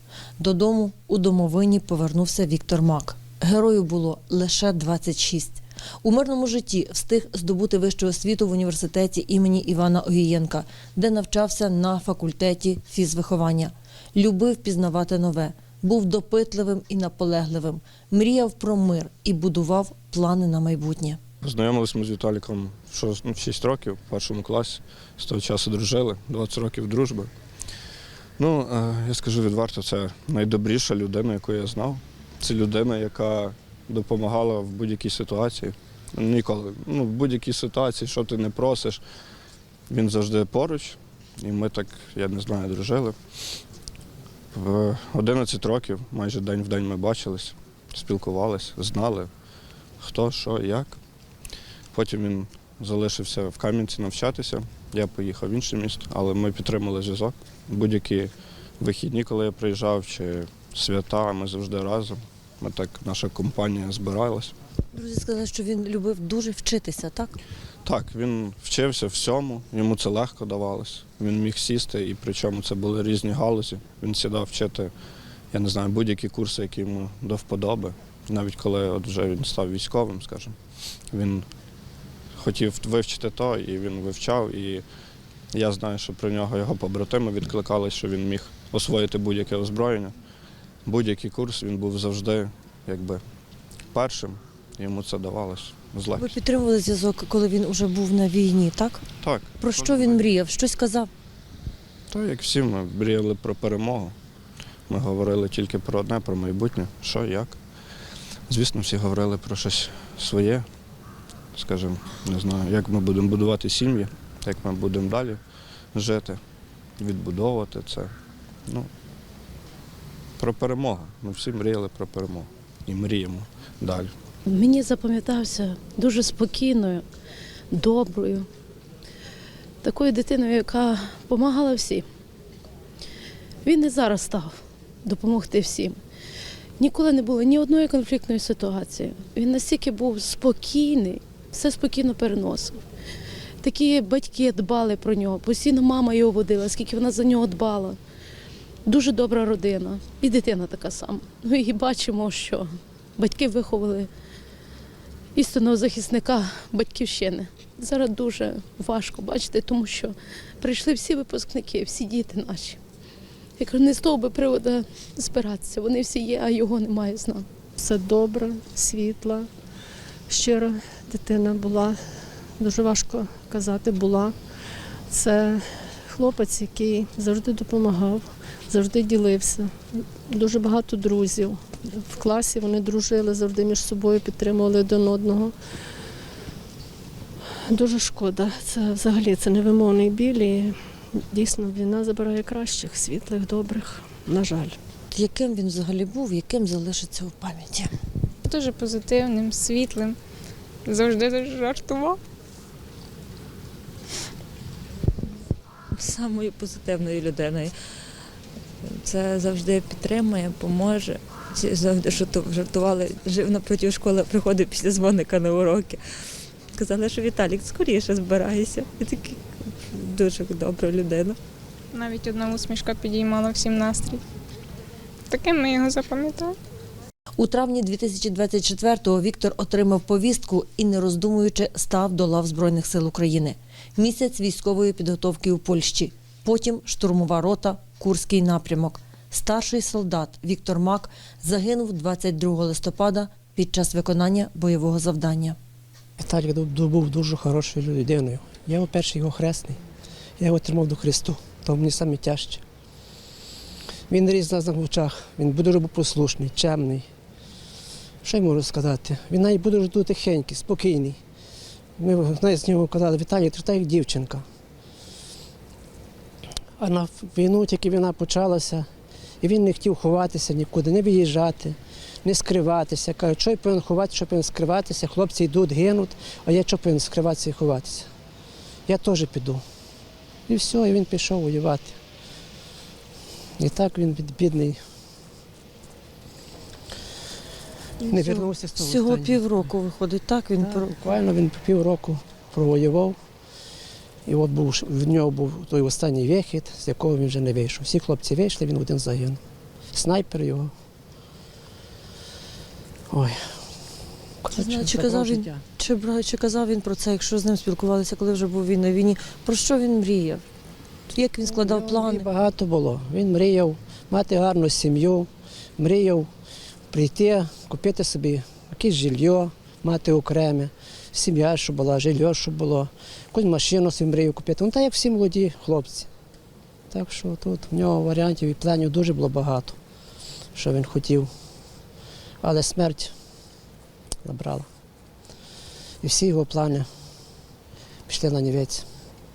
Додому у домовині повернувся Віктор Мак. Герою було лише 26. У мирному житті встиг здобути вищу освіту в університеті імені Івана Огієнка, де навчався на факультеті фізвиховання. Любив пізнавати нове, був допитливим і наполегливим, мріяв про мир і будував плани на майбутнє. Познайомилися ми з Віталіком в шос- ну, в 6 років в першому класі. З того часу дружили, 20 років дружби. Ну, е, я скажу відверто, це найдобріша людина, яку я знав. Це людина, яка допомагала в будь-якій ситуації. Ніколи. Ну, в будь-якій ситуації, що ти не просиш, він завжди поруч. І ми так, я не знаю, дружили. В 11 років, майже день в день ми бачились, спілкувалися, знали, хто, що, як. Потім він залишився в Кам'янці навчатися. Я поїхав в інше місто, але ми підтримали зв'язок. Будь-які вихідні, коли я приїжджав, чи свята, ми завжди разом. Ми так, наша компанія збиралась. Друзі сказали, що він любив дуже вчитися, так? Так, він вчився всьому, йому це легко давалось. Він міг сісти, і причому це були різні галузі. Він сідав вчити, я не знаю, будь-які курси, які йому до вподоби. Навіть коли от вже він став військовим, скажімо, він хотів вивчити то, і він вивчав. І я знаю, що про нього його побратими відкликали, що він міг освоїти будь-яке озброєння. Будь-який курс він був завжди якби першим, йому це давалось з Ви підтримували зв'язок, коли він уже був на війні, так? Так. Про що він мріяв? Щось казав? Та як всі ми мріяли про перемогу. Ми говорили тільки про одне, про майбутнє, що, як. Звісно, всі говорили про щось своє. Скажімо, не знаю, як ми будемо будувати сім'ї, як ми будемо далі жити, відбудовувати це. Ну, про перемогу. Ми всі мріяли про перемогу. І мріємо далі. Мені запам'ятався дуже спокійною, доброю, такою дитиною, яка допомагала всім. Він і зараз став допомогти всім. Ніколи не було ні одної конфліктної ситуації. Він настільки був спокійний, все спокійно переносив. Такі батьки дбали про нього, постійно мама його водила, скільки вона за нього дбала. Дуже добра родина. І дитина така сама. Ну і бачимо, що батьки виховали істинного захисника батьківщини. Зараз дуже важко бачити, тому що прийшли всі випускники, всі діти наші. Я кажу, не з того би приводу збиратися. Вони всі є, а його немає з нами. Все добра, світла, щира дитина була. Дуже важко казати, була. Це хлопець, який завжди допомагав, завжди ділився. Дуже багато друзів. В класі вони дружили, завжди між собою підтримували один одного. Дуже шкода. Це взагалі це невимовний біль. І дійсно війна забирає кращих, світлих, добрих. На жаль. Яким він взагалі був, яким залишиться у пам'яті? Дуже позитивним, світлим. Завжди дуже жартував. самою позитивною людиною. Це завжди підтримує, поможе. Завжди жартували, жив напроти школи, приходив після дзвоника на уроки. Казали, що Віталік, скоріше збирайся. І такий дуже добра людина. Навіть одна усмішка підіймала всім настрій. Таким ми його запам'ятали. У травні 2024-го Віктор отримав повістку і, не роздумуючи, став до лав Збройних сил України. Місяць військової підготовки у Польщі. Потім штурмова рота, Курський напрямок. Старший солдат Віктор Мак загинув 22 листопада під час виконання бойового завдання. Віталік був дуже хорошою людиною. Я його перший його хресний. Я його тримав до Христу, то мені саме тяжче. Він ріс нас на очах, він дуже був послушний, чемний. Що я можу сказати? Він навіть був дуже тихенький, спокійний. Ми навіть з нього казали, Віталій, ти так як дівчинка. А на війну тільки війна почалася, і він не хотів ховатися нікуди, не виїжджати, не скриватися. Каже, що я повинен ховатися, що повинен скриватися, хлопці йдуть, гинуть, а я що повинен скриватися і ховатися. Я теж піду. І все, і він пішов воювати. І так він бідний. Не вернувся з того Всього останнього. півроку виходить, так він Так, про Буквально він півроку провоював. І от був, в нього був той останній вихід, з якого він вже не вийшов. Всі хлопці вийшли, він один загинув. Снайпер його. Ой. Знаю, чи казав він, чи, бра- чи казав він про це, якщо з ним спілкувалися, коли вже був він на війні, про що він мріяв? Як він складав Ну, плани? Багато було. Він мріяв мати гарну сім'ю, мріяв прийти, купити собі якесь жилье, мати окреме, сім'я, щоб була, жилье, щоб було, якусь машину собі мріяв купити. Ну, так як всі молоді хлопці. Так що тут в нього варіантів і планів дуже було багато, що він хотів. Але смерть забрала. І всі його плани пішли на нівець.